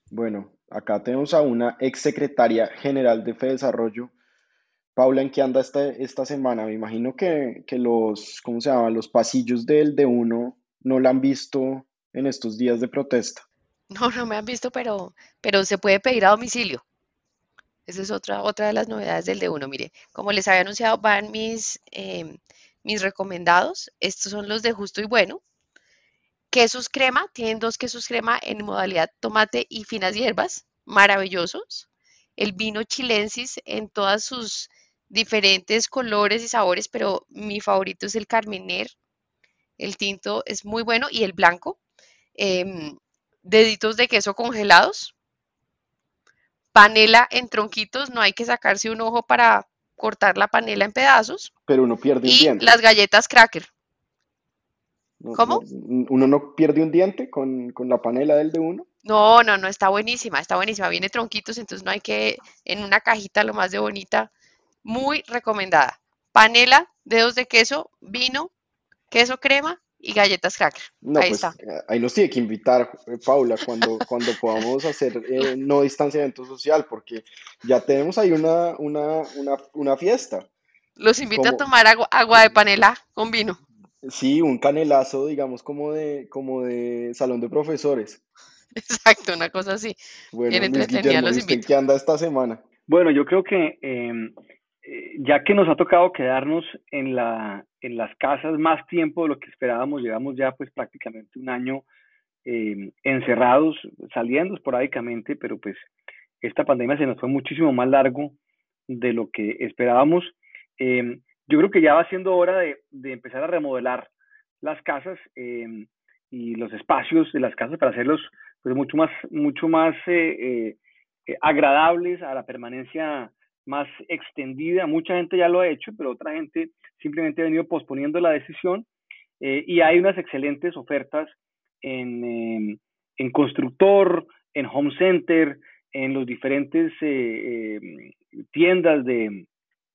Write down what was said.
Bueno, acá tenemos a una ex secretaria general de Desarrollo. Paula, ¿en qué anda esta, esta semana? Me imagino que, los, ¿cómo se llama? Los pasillos del de uno no la han visto en estos días de protesta. No, no me han visto, pero, pero se puede pedir a domicilio. Esa es otra, otra de las novedades del de uno. Mire, como les había anunciado, van mis, eh, mis recomendados. Estos son los de justo y bueno quesos crema, tienen dos quesos crema en modalidad tomate y finas hierbas, maravillosos. El vino chilensis en todas sus diferentes colores y sabores, pero mi favorito es el carmener. El tinto es muy bueno y el blanco. Em, deditos de queso congelados. Panela en tronquitos, no hay que sacarse un ojo para cortar la panela en pedazos. Pero uno pierde y las galletas cracker. ¿Cómo? ¿Uno no pierde un diente con, la panela del de uno? No, no, no, está buenísima, está buenísima. Viene tronquitos, entonces no hay que, en una cajita lo más de bonita. Muy recomendada. Panela, dedos de queso, vino, queso crema y galletas cracker. ahí pues, está. Eh, ahí nos tiene que invitar, eh, Paula, cuando, cuando podamos hacer eh, no distanciamiento social, porque ya tenemos ahí una, una, una, fiesta. Los invito a tomar agua, agua de panela con vino. Sí, un canelazo, digamos, como de, como de salón de profesores. Exacto, una cosa así. Bueno, Bien los ¿qué anda esta semana? Bueno, yo creo que em, eh, ya que nos ha tocado quedarnos en, la, en las casas más tiempo de lo que esperábamos, llevamos ya pues prácticamente un año eh, encerrados, saliendo esporádicamente, pero pues esta pandemia se nos fue muchísimo más largo de lo que esperábamos. Eh, yo creo que ya va siendo hora de, de empezar a remodelar las casas y los espacios de las casas para hacerlos pues mucho más, mucho más agradables a la permanencia más extendida. Mucha gente ya lo ha hecho, pero otra gente simplemente ha venido posponiendo la decisión. Eh, y hay unas excelentes ofertas en, em, en, constructor, en home center, en los diferentes eh, em, tiendas de,